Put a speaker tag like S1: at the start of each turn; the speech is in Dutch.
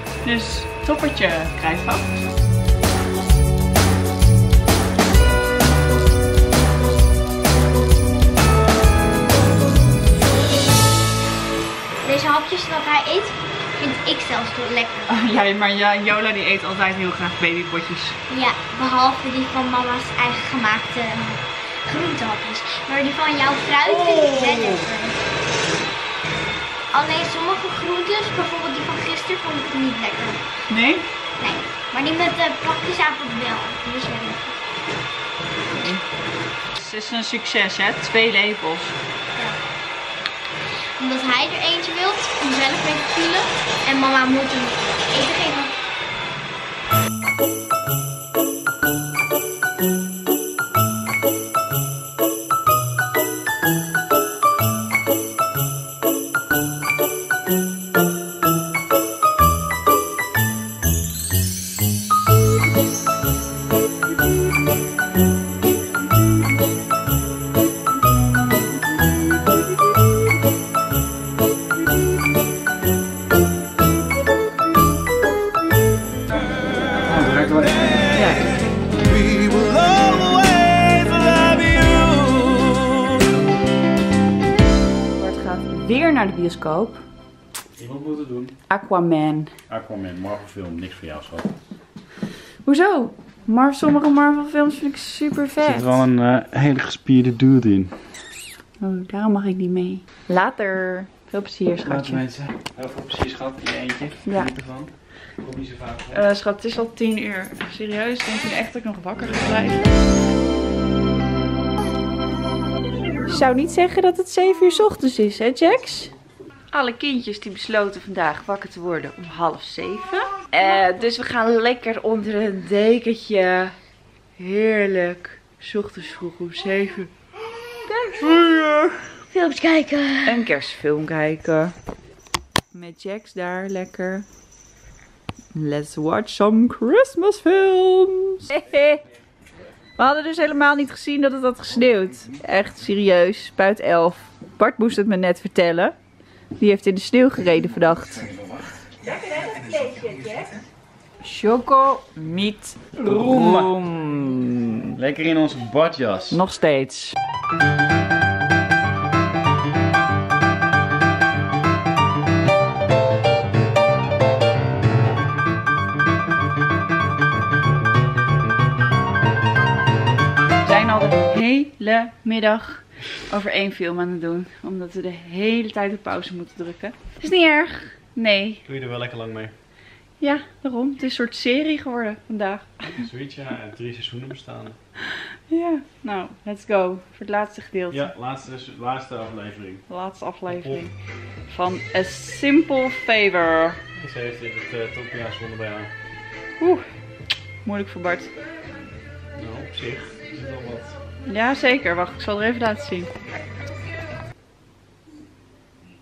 S1: Dus toppertje kruidvat.
S2: Deze hapjes wat hij eet, vind ik zelfs lekker.
S1: Ja, maar ja, Jola die eet altijd heel graag babypotjes.
S2: Ja, behalve die van mama's eigen gemaakte groentehapjes. Maar die van jouw fruit vind ik wel lekker. Alleen sommige groentes, bijvoorbeeld die van gisteren, vond ik niet lekker.
S1: Nee?
S2: Nee, maar die met de pakjes aan vond ik wel. Die is lekker.
S1: Het is een succes hè, twee lepels.
S2: Omdat hij er eentje wil om zelf mee te. En mama moet hem eten
S1: naar de bioscoop.
S3: Iemand moet het doen.
S1: Aquaman.
S3: Aquaman, Marvel film, niks voor jou, schat.
S1: Hoezo? Maar sommige Marvel films vind ik super
S3: Er
S1: vet.
S3: zit wel een eh, hele gespierde dude in.
S1: Oh, daarom mag ik niet mee. Later. Veel plezier, schatje.
S3: mensen. Heel veel plezier, schat. In je eentje.
S1: Ja.
S3: Ervan. Kom niet zo vaak.
S1: Eh, schat, het is al tien uur. Serieus? Denk je echt dat ik nog wakker ga blijven? Je zou niet zeggen dat het 7 uur 's ochtends is, hè, Jax? Alle kindjes die besloten vandaag wakker te worden om half zeven. Eh, dus we gaan lekker onder een dekentje. Heerlijk. 's ochtends vroeg om zeven.
S2: Films kijken.
S1: Een kerstfilm kijken. Met Jax daar lekker. Let's watch some Christmas films. We hadden dus helemaal niet gezien dat het had gesneeuwd. Echt serieus. Buiten elf. Bart moest het me net vertellen. Die heeft in de sneeuw gereden vannacht. Choco met roem.
S3: Lekker in onze badjas.
S1: Nog steeds. Hele middag over één film aan het doen. Omdat we de hele tijd op pauze moeten drukken. Is niet erg. Nee.
S3: Doe je er wel lekker lang mee?
S1: Ja, daarom. Het is een soort serie geworden vandaag.
S3: Zoiets, ja. Drie seizoenen bestaan.
S1: Ja. Nou, let's go. Voor het laatste gedeelte.
S3: Ja, laatste, laatste aflevering.
S1: Laatste aflevering van A Simple Favor.
S3: Ze heeft dit het uh, topjaar zonder bij jou.
S1: Oeh, moeilijk voor Bart.
S3: Nou, op zich is het wel wat.
S1: Ja, zeker. Wacht, ik zal er even laten zien.